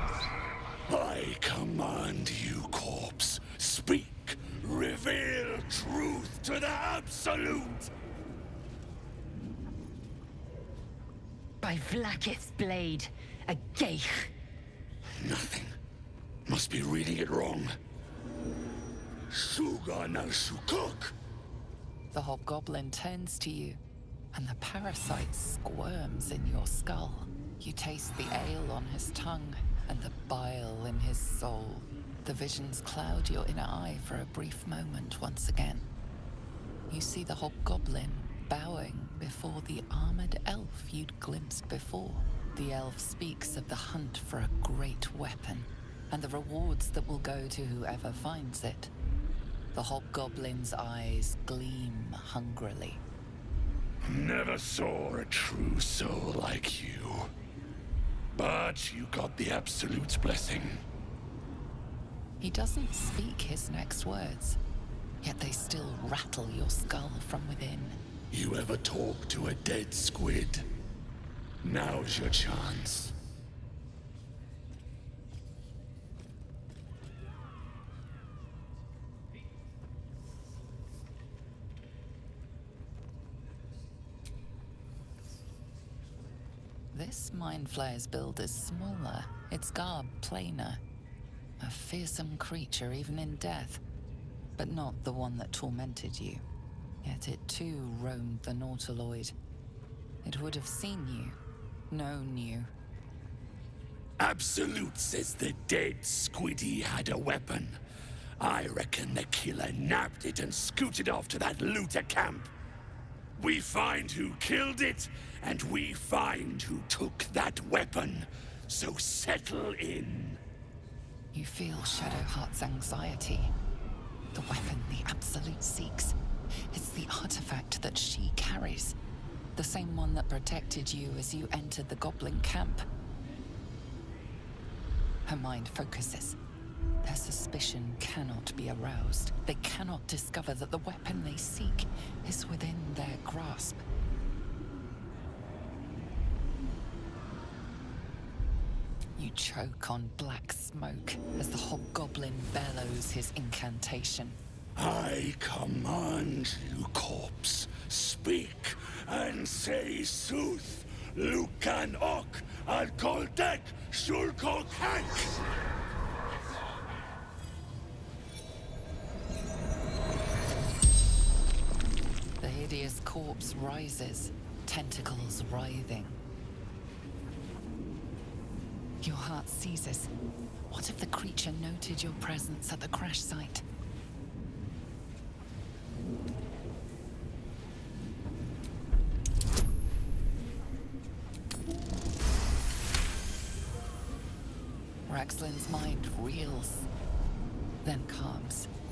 I command you, corpse. Speak. Reveal truth to the Absolute! By Vlaakith's blade, a geich. Nothing. Must be reading it wrong. Suga al Shukok! The hobgoblin turns to you, and the parasite squirms in your skull. You taste the ale on his tongue and the bile in his soul. The visions cloud your inner eye for a brief moment once again. You see the hobgoblin bowing before the armored elf you'd glimpsed before. The elf speaks of the hunt for a great weapon and the rewards that will go to whoever finds it. The hobgoblin's eyes gleam hungrily. Never saw a true soul like you. But you got the Absolute's blessing. He doesn't speak his next words, yet they still rattle your skull from within. You ever talk to a dead squid? Now's your chance. This Mind Flayer's build is smaller, its garb plainer. A fearsome creature even in death, but not the one that tormented you. Yet it too roamed the Nautiloid. It would have seen you, known you. Absolute says the dead Squiddy had a weapon. I reckon the killer nabbed it and scooted off to that looter camp. We find who killed it, and we find who took that weapon. So settle in. You feel Shadowheart's anxiety. The weapon the Absolute seeks. It's the artifact that she carries. The same one that protected you as you entered the Goblin camp. Her mind focuses. Their suspicion cannot be aroused. They cannot discover that the weapon they seek is within their grasp. You choke on black smoke as the hobgoblin bellows his incantation. I command you, corpse. Speak and say sooth. Lucan ok al koldek shulkok hank. Hideous corpse rises, tentacles writhing. Your heart seizes. What if the creature noted your presence at the crash site? Ragzlin's mind reels, then calms.